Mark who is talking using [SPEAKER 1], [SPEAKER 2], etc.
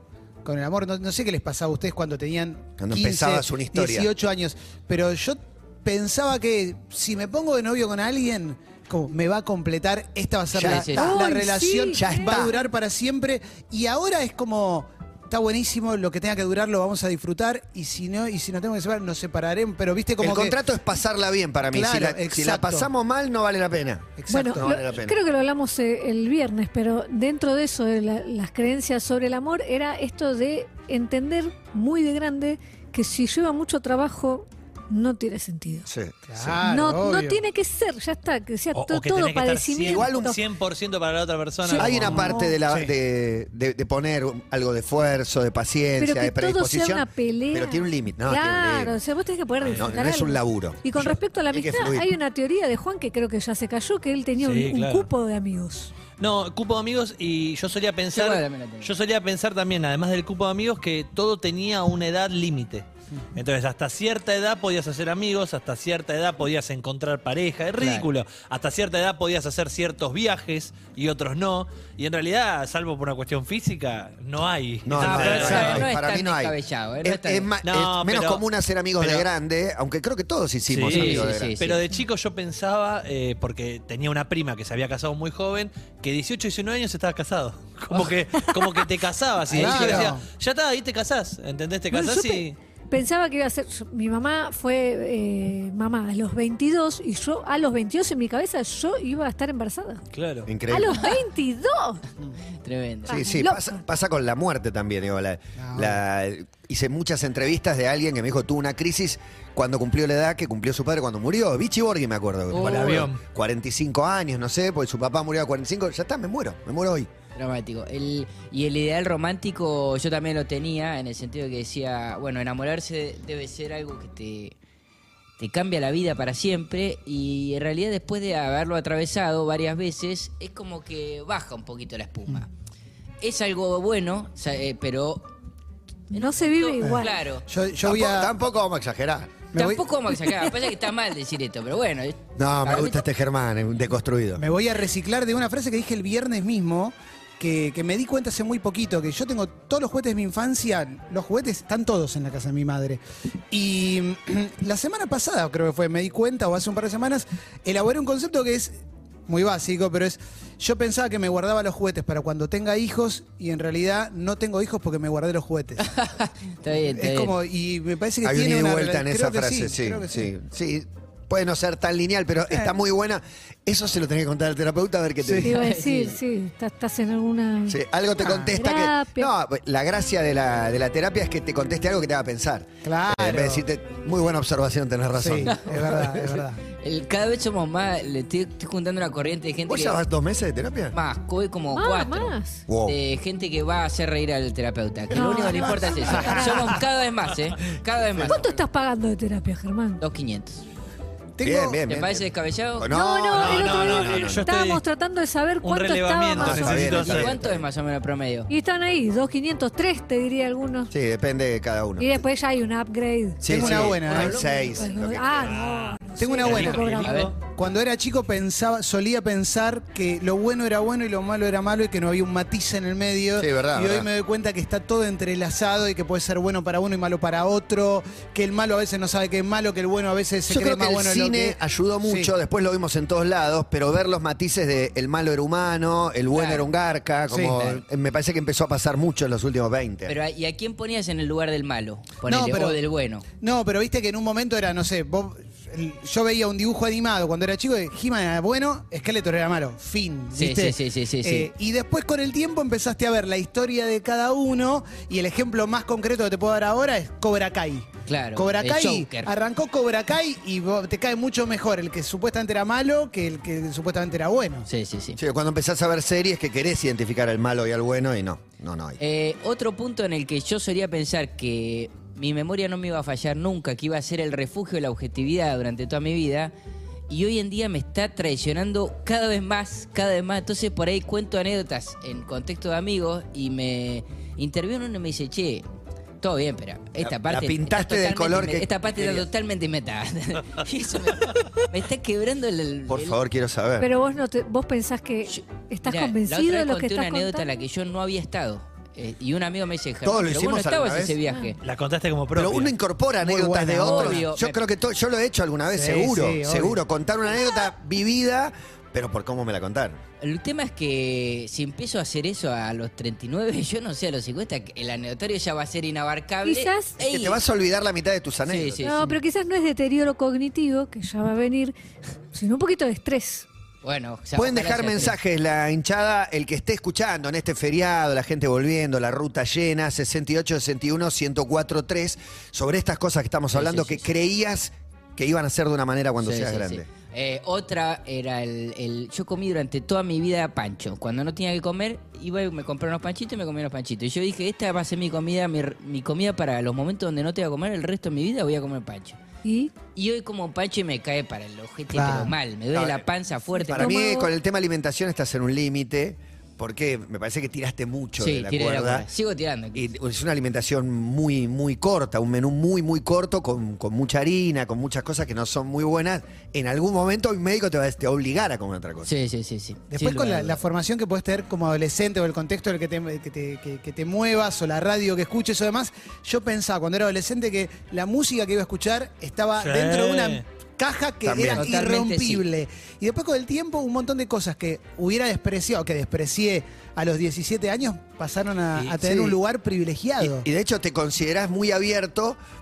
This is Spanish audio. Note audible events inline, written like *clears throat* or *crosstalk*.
[SPEAKER 1] Con el amor, no, no sé qué les pasaba a ustedes cuando tenían
[SPEAKER 2] Cuando
[SPEAKER 1] 15,
[SPEAKER 2] empezabas una historia.
[SPEAKER 1] 18 años, pero yo pensaba que si me pongo de novio con alguien, como me va a completar, esta va a ser
[SPEAKER 2] Ya
[SPEAKER 1] la,
[SPEAKER 3] está.
[SPEAKER 1] la- la
[SPEAKER 4] Ay,
[SPEAKER 1] relación,
[SPEAKER 4] sí,
[SPEAKER 2] Ya eh.
[SPEAKER 1] va
[SPEAKER 2] está.
[SPEAKER 1] a durar para siempre. Y ahora es como, está buenísimo, lo que tenga que durar lo vamos a disfrutar, y si no, y si no tengo que separar, nos separaremos, pero viste como
[SPEAKER 2] el
[SPEAKER 1] que-
[SPEAKER 2] contrato es pasarla bien para mí. si,
[SPEAKER 1] Claro,
[SPEAKER 2] la, si la
[SPEAKER 1] exacto.
[SPEAKER 2] pasamos mal, no vale la pena.
[SPEAKER 1] Exacto.
[SPEAKER 2] no
[SPEAKER 4] Bueno,
[SPEAKER 2] vale
[SPEAKER 4] lo-
[SPEAKER 2] la pena.
[SPEAKER 4] creo que lo hablamos eh, el viernes, pero dentro de eso, de la- las creencias sobre el amor, era esto de entender muy de grande que si lleva mucho trabajo no tiene sentido.
[SPEAKER 2] Sí.
[SPEAKER 1] Claro,
[SPEAKER 4] no, no
[SPEAKER 1] obvio.
[SPEAKER 4] tiene que ser, ya está, que sea
[SPEAKER 5] O,
[SPEAKER 4] to-
[SPEAKER 5] o que
[SPEAKER 4] todo
[SPEAKER 5] tenés que estar
[SPEAKER 4] padecimiento.
[SPEAKER 5] 100%,
[SPEAKER 2] Igual un-
[SPEAKER 5] 100 para la otra persona.
[SPEAKER 4] Sí.
[SPEAKER 2] Hay
[SPEAKER 5] como-
[SPEAKER 2] una parte de, la,
[SPEAKER 1] Sí.
[SPEAKER 2] de, de- de poner un- algo de esfuerzo, de paciencia,
[SPEAKER 4] pero que
[SPEAKER 2] de
[SPEAKER 4] todo sea
[SPEAKER 2] predisposición.
[SPEAKER 4] una pelea.
[SPEAKER 2] Pero tiene un límite, ¿no? tiene un
[SPEAKER 4] Claro, o
[SPEAKER 2] límite.
[SPEAKER 4] sea, vos tenés que poder
[SPEAKER 2] No,
[SPEAKER 4] disfrutar
[SPEAKER 2] no es
[SPEAKER 4] algo.
[SPEAKER 2] un laburo.
[SPEAKER 4] Y con
[SPEAKER 2] Yo-
[SPEAKER 4] respecto a la
[SPEAKER 2] hay que
[SPEAKER 4] amistad,
[SPEAKER 2] fluir.
[SPEAKER 4] hay una teoría de Juan que creo que ya se cayó, que él tenía un,
[SPEAKER 5] Sí,
[SPEAKER 4] un
[SPEAKER 5] claro.
[SPEAKER 4] cupo de amigos.
[SPEAKER 5] No, cupo de amigos y yo solía
[SPEAKER 3] Yo igual
[SPEAKER 5] pensar,
[SPEAKER 3] también la tenía.
[SPEAKER 5] yo solía pensar también, además del cupo de amigos, que todo tenía una edad límite. Entonces, hasta cierta edad podías hacer amigos, hasta cierta edad podías encontrar pareja, es ridículo. Hasta cierta edad podías hacer ciertos viajes y otros no. Y en realidad, salvo por una cuestión física, no hay.
[SPEAKER 2] No,
[SPEAKER 5] esa
[SPEAKER 2] no,
[SPEAKER 3] Ah,
[SPEAKER 5] edad
[SPEAKER 3] pero
[SPEAKER 2] no,
[SPEAKER 5] límite.
[SPEAKER 3] esa
[SPEAKER 2] no,
[SPEAKER 3] no es
[SPEAKER 2] para
[SPEAKER 3] tan
[SPEAKER 2] mí no hay.
[SPEAKER 3] descabellado, ¿eh? No
[SPEAKER 2] Es-
[SPEAKER 3] es tan-
[SPEAKER 2] es ma- es
[SPEAKER 5] No,
[SPEAKER 2] menos
[SPEAKER 5] pero-
[SPEAKER 2] común hacer amigos de
[SPEAKER 5] pero-
[SPEAKER 2] grande, aunque creo que todos hicimos
[SPEAKER 5] Sí,
[SPEAKER 2] amigos de
[SPEAKER 3] sí, sí,
[SPEAKER 2] grande.
[SPEAKER 3] sí.
[SPEAKER 5] Pero de chico yo pensaba, eh, porque tenía una prima que se había casado muy joven, que 18, 19 años estabas casado. *laughs*
[SPEAKER 2] Ah.
[SPEAKER 5] Como que, como que te casabas. Y de chico
[SPEAKER 1] Claro.
[SPEAKER 5] decía, ya está, ahí te casás. ¿Entendés? Te
[SPEAKER 4] Bueno,
[SPEAKER 5] casás
[SPEAKER 4] yo
[SPEAKER 5] y.
[SPEAKER 4] Pensaba que iba a ser. yo- mi mamá fue eh, mamá a los 22 y yo a los 22 en mi cabeza yo iba a estar embarazada.
[SPEAKER 5] Claro.
[SPEAKER 4] ¡A
[SPEAKER 2] Increíble.
[SPEAKER 4] los 22!
[SPEAKER 3] Tremendo.
[SPEAKER 2] Sí, sí,
[SPEAKER 4] Loco.
[SPEAKER 2] pasa, pasa con la muerte también. digo, la-
[SPEAKER 1] No.
[SPEAKER 2] la- hice muchas entrevistas de alguien que me dijo tuvo una crisis cuando cumplió la edad que cumplió su padre cuando murió. Vichy Borghi, me acuerdo.
[SPEAKER 3] Oh.
[SPEAKER 2] Con
[SPEAKER 5] avión.
[SPEAKER 2] 45 años, no sé, porque su papá murió a 45. Ya está, me muero, me muero hoy.
[SPEAKER 3] Dramático. El, y el ideal romántico yo también lo tenía, en el sentido que decía, bueno, enamorarse debe ser algo que te, te cambia la vida para siempre y en realidad después de haberlo atravesado varias veces es como que baja un poquito la espuma. Es algo bueno, o sea, eh, pero...
[SPEAKER 4] No se vive igual.
[SPEAKER 3] Claro.
[SPEAKER 1] Yo, yo
[SPEAKER 2] Tampo-
[SPEAKER 1] voy a.
[SPEAKER 2] Tampoco vamos a exagerar.
[SPEAKER 1] Me voy-
[SPEAKER 3] Tampoco vamos a sacar, pasa que está mal decir esto, pero bueno. es-
[SPEAKER 2] No, me
[SPEAKER 3] para mí
[SPEAKER 2] gusta este Germán, eh, un deconstruido.
[SPEAKER 1] Me voy a reciclar de una frase que dije el viernes mismo, que, que me di cuenta hace muy poquito, que yo tengo todos los juguetes de mi infancia, los juguetes están todos en la casa de mi madre. Y *clears throat* la semana pasada, creo que fue, me di cuenta, o hace un par de semanas, elaboré un concepto que es muy básico, pero es, yo pensaba que me guardaba los juguetes para cuando tenga hijos y en realidad no tengo hijos porque me guardé los
[SPEAKER 2] *laughs*
[SPEAKER 1] juguetes.
[SPEAKER 3] Está bien, está
[SPEAKER 1] es
[SPEAKER 3] bien.
[SPEAKER 1] como, y me parece que
[SPEAKER 2] Eh, Hay un
[SPEAKER 1] tiene
[SPEAKER 2] ida y
[SPEAKER 1] una
[SPEAKER 2] vuelta en
[SPEAKER 1] rela-
[SPEAKER 2] esa
[SPEAKER 1] creo que
[SPEAKER 2] frase, sí.
[SPEAKER 1] creo que Eh.
[SPEAKER 2] sí, sí. Puede no ser tan lineal, pero está muy buena. Eso se lo tenés que contar al terapeuta a ver qué te
[SPEAKER 1] Sí.
[SPEAKER 4] Te
[SPEAKER 2] dice.
[SPEAKER 4] iba
[SPEAKER 5] *laughs*
[SPEAKER 4] a decir, sí, estás, estás en alguna.
[SPEAKER 2] Sí, algo te contesta que.
[SPEAKER 4] Terapia.
[SPEAKER 2] No, la gracia de la, de la terapia es que te conteste algo que te haga pensar.
[SPEAKER 1] Claro.
[SPEAKER 2] Eh, en vez de decirte, muy buena observación, tenés razón. *laughs*
[SPEAKER 1] Sí, es verdad, es verdad.
[SPEAKER 3] El- cada vez somos más, le estoy, estoy juntando una corriente de gente
[SPEAKER 2] ¿Vos
[SPEAKER 3] que...
[SPEAKER 2] ya vas dos meses de terapia?
[SPEAKER 3] Más, voy como
[SPEAKER 4] Ah,
[SPEAKER 3] cuatro.
[SPEAKER 4] más.
[SPEAKER 2] Wow.
[SPEAKER 3] De gente que va a hacer reír al terapeuta. Que
[SPEAKER 4] No,
[SPEAKER 3] lo único que le
[SPEAKER 4] no,
[SPEAKER 3] importa es eso.
[SPEAKER 4] pará.
[SPEAKER 3] Somos cada vez más, ¿eh? Cada vez más.
[SPEAKER 4] ¿Cuánto estás pagando de terapia, Germán?
[SPEAKER 3] 2.500.
[SPEAKER 1] Tengo-
[SPEAKER 2] Bien, bien,
[SPEAKER 3] ¿Te
[SPEAKER 2] bien.
[SPEAKER 3] parece descabellado?
[SPEAKER 2] No, no,
[SPEAKER 4] el
[SPEAKER 5] no,
[SPEAKER 4] otro
[SPEAKER 5] no,
[SPEAKER 4] día
[SPEAKER 5] no, no, no. Yo
[SPEAKER 4] estábamos
[SPEAKER 5] estoy-
[SPEAKER 4] tratando de saber
[SPEAKER 5] Un
[SPEAKER 4] cuánto estaba
[SPEAKER 5] relevamiento
[SPEAKER 2] Ah,
[SPEAKER 4] más.
[SPEAKER 2] está bien,
[SPEAKER 5] necesito
[SPEAKER 2] está
[SPEAKER 3] ¿Y
[SPEAKER 2] bien.
[SPEAKER 5] hacer.
[SPEAKER 3] cuánto es más o menos el promedio?
[SPEAKER 4] Y están ahí, 2,503 te diría algunos.
[SPEAKER 2] Sí, depende de cada uno.
[SPEAKER 4] Y después ya hay un upgrade.
[SPEAKER 2] Sí,
[SPEAKER 1] Tengo
[SPEAKER 2] sí,
[SPEAKER 1] una buena,
[SPEAKER 2] hay
[SPEAKER 1] ¿eh?
[SPEAKER 2] seis. lo que-
[SPEAKER 4] ah, no.
[SPEAKER 1] Tengo una buena.
[SPEAKER 3] A ver.
[SPEAKER 1] Cuando era chico pensaba, solía pensar que lo bueno era bueno y lo malo era malo y que no había un matiz en el medio.
[SPEAKER 2] Sí, verdad,
[SPEAKER 1] y
[SPEAKER 2] verdad.
[SPEAKER 1] hoy me doy cuenta que está todo entrelazado y que puede ser bueno para uno y malo para otro, que el malo a veces no sabe que es malo, que el bueno a veces se
[SPEAKER 2] Yo
[SPEAKER 1] cree
[SPEAKER 2] creo que
[SPEAKER 1] más
[SPEAKER 2] el
[SPEAKER 1] bueno de lo
[SPEAKER 2] cine
[SPEAKER 1] que-
[SPEAKER 2] ayudó mucho,
[SPEAKER 1] Sí.
[SPEAKER 2] después lo vimos en todos lados, pero ver los matices de el malo era humano, el bueno
[SPEAKER 3] Claro.
[SPEAKER 2] era un garca, como
[SPEAKER 1] Sí,
[SPEAKER 2] eh, me parece que empezó a pasar mucho en los últimos 20.
[SPEAKER 3] Pero, ¿Y a quién ponías en el lugar del malo? Ponele,
[SPEAKER 1] No, pero-
[SPEAKER 3] o del bueno.
[SPEAKER 1] No, pero viste que en un momento era, no sé, vos- el- yo veía un dibujo animado cuando era chico de He-Man era bueno, Skeletor era malo, fin.
[SPEAKER 3] Sí,
[SPEAKER 1] ¿viste?
[SPEAKER 3] sí, sí, sí, sí,
[SPEAKER 1] Eh, Y después con el tiempo empezaste a ver la historia de cada uno y el ejemplo más concreto que te puedo dar ahora es Cobra Kai.
[SPEAKER 3] Claro,
[SPEAKER 1] Cobra
[SPEAKER 3] el
[SPEAKER 1] Kai,
[SPEAKER 3] Joker.
[SPEAKER 1] arrancó Cobra Kai y vos- te cae mucho mejor el que supuestamente era malo que el que supuestamente era bueno.
[SPEAKER 3] Sí, sí, sí.
[SPEAKER 2] Sí, cuando empezás a ver series que querés identificar al malo y al bueno y no, no, no hay.
[SPEAKER 3] Eh, otro punto en el que yo solía pensar que mi memoria no me iba a fallar nunca, que iba a ser el refugio de la objetividad durante toda mi vida. Y hoy en día me está traicionando cada vez más, cada vez más. Entonces por ahí cuento anécdotas en contexto de amigos y me interviene uno y me dice, che, todo bien, pero esta
[SPEAKER 2] La-
[SPEAKER 3] parte...
[SPEAKER 2] la
[SPEAKER 3] está
[SPEAKER 2] pintaste
[SPEAKER 3] totalmente
[SPEAKER 2] del color
[SPEAKER 3] inven-
[SPEAKER 2] que
[SPEAKER 3] Esta parte está
[SPEAKER 2] querías.
[SPEAKER 3] totalmente inventada. *laughs* y eso me, me está quebrando el... el-
[SPEAKER 2] Por
[SPEAKER 3] el-
[SPEAKER 2] favor, quiero saber.
[SPEAKER 4] Pero vos no te, vos pensás que
[SPEAKER 3] Yo-
[SPEAKER 4] estás
[SPEAKER 3] Mirá,
[SPEAKER 4] convencido
[SPEAKER 3] la otra
[SPEAKER 4] de
[SPEAKER 3] vez
[SPEAKER 4] lo que
[SPEAKER 3] conté
[SPEAKER 4] estás
[SPEAKER 3] una anécdota en la
[SPEAKER 4] contando.
[SPEAKER 3] que yo no había estado. Eh, y un amigo me dice, Germán,
[SPEAKER 2] Todos lo
[SPEAKER 3] pero vos no
[SPEAKER 2] hicimos alguna
[SPEAKER 3] estabas en ese
[SPEAKER 2] vez.
[SPEAKER 3] viaje.
[SPEAKER 5] La contaste como propia.
[SPEAKER 2] Pero uno incorpora
[SPEAKER 1] Muy
[SPEAKER 2] anécdotas
[SPEAKER 1] buena,
[SPEAKER 2] de otros.
[SPEAKER 3] obvio.
[SPEAKER 2] Yo
[SPEAKER 3] Me-
[SPEAKER 2] creo que to- yo lo he hecho alguna vez,
[SPEAKER 1] Sí,
[SPEAKER 2] seguro.
[SPEAKER 1] sí, obvio.
[SPEAKER 2] seguro. Contar una anécdota vivida, pero por cómo me la contaron.
[SPEAKER 3] El tema es que si empiezo a hacer eso a los 39, *laughs* yo no sé, a los 50, que el anecdotario ya va a ser inabarcable.
[SPEAKER 4] Quizás-
[SPEAKER 2] Es que te vas a olvidar la mitad de tus anécdotas.
[SPEAKER 3] sí,
[SPEAKER 4] No,
[SPEAKER 3] sí.
[SPEAKER 4] pero quizás no es deterioro cognitivo, que ya va a venir, sino un poquito de estrés.
[SPEAKER 3] Bueno, se
[SPEAKER 2] Pueden
[SPEAKER 3] bajó la
[SPEAKER 2] dejar
[SPEAKER 3] cicatriz.
[SPEAKER 2] mensajes, la hinchada, el que esté escuchando en este feriado, la gente volviendo, la ruta llena, 68-61-1043, sobre estas cosas que estamos
[SPEAKER 3] Sí,
[SPEAKER 2] hablando
[SPEAKER 3] sí, sí,
[SPEAKER 2] que
[SPEAKER 3] sí.
[SPEAKER 2] creías que iban a ser de una manera cuando
[SPEAKER 3] Sí,
[SPEAKER 2] seas
[SPEAKER 3] sí,
[SPEAKER 2] grande.
[SPEAKER 3] sí. Eh, otra era el, el- Yo comí durante toda mi vida pancho. Cuando no tenía que comer, iba y me compré unos panchitos y me comía unos panchitos. Y yo dije, esta va a ser mi comida, mi, r- mi comida para los momentos donde no te voy a comer el resto de mi vida, voy a comer pancho.
[SPEAKER 4] Y
[SPEAKER 3] Y hoy como pancho y me cae para el ojete,
[SPEAKER 2] Claro.
[SPEAKER 3] pero mal. Me duele
[SPEAKER 2] Claro.
[SPEAKER 3] la panza fuerte.
[SPEAKER 2] Para mí,
[SPEAKER 4] Estómago.
[SPEAKER 2] con el tema alimentación estás en un límite, porque me parece que tiraste mucho
[SPEAKER 3] sí,
[SPEAKER 2] de la
[SPEAKER 3] tiré de la
[SPEAKER 2] cuerda.
[SPEAKER 3] cuerda. Sigo tirando.
[SPEAKER 2] Y es una alimentación muy, muy corta, un menú muy, muy corto, con, con mucha harina, con muchas cosas que no son muy buenas. En algún momento un médico te va, a- te va a obligar a comer otra cosa.
[SPEAKER 3] Sí, sí, sí, sí.
[SPEAKER 1] Después
[SPEAKER 3] Sin
[SPEAKER 1] con
[SPEAKER 3] lugar
[SPEAKER 1] la,
[SPEAKER 3] a
[SPEAKER 1] la
[SPEAKER 3] dudas.
[SPEAKER 1] formación que puedes tener como adolescente o el contexto en el que te, que te- que- que te muevas o la radio que escuches o demás, yo pensaba cuando era adolescente que la música que iba a escuchar estaba
[SPEAKER 5] Sí.
[SPEAKER 1] dentro de una caja que
[SPEAKER 2] También.
[SPEAKER 1] era
[SPEAKER 3] Totalmente
[SPEAKER 1] irrompible. Y después con el tiempo un montón de cosas que hubiera despreciado, que desprecié a los 17 años, pasaron a,
[SPEAKER 2] Y-
[SPEAKER 1] a tener
[SPEAKER 2] sí.
[SPEAKER 1] un lugar privilegiado.
[SPEAKER 2] Y, y de hecho te considerás muy abierto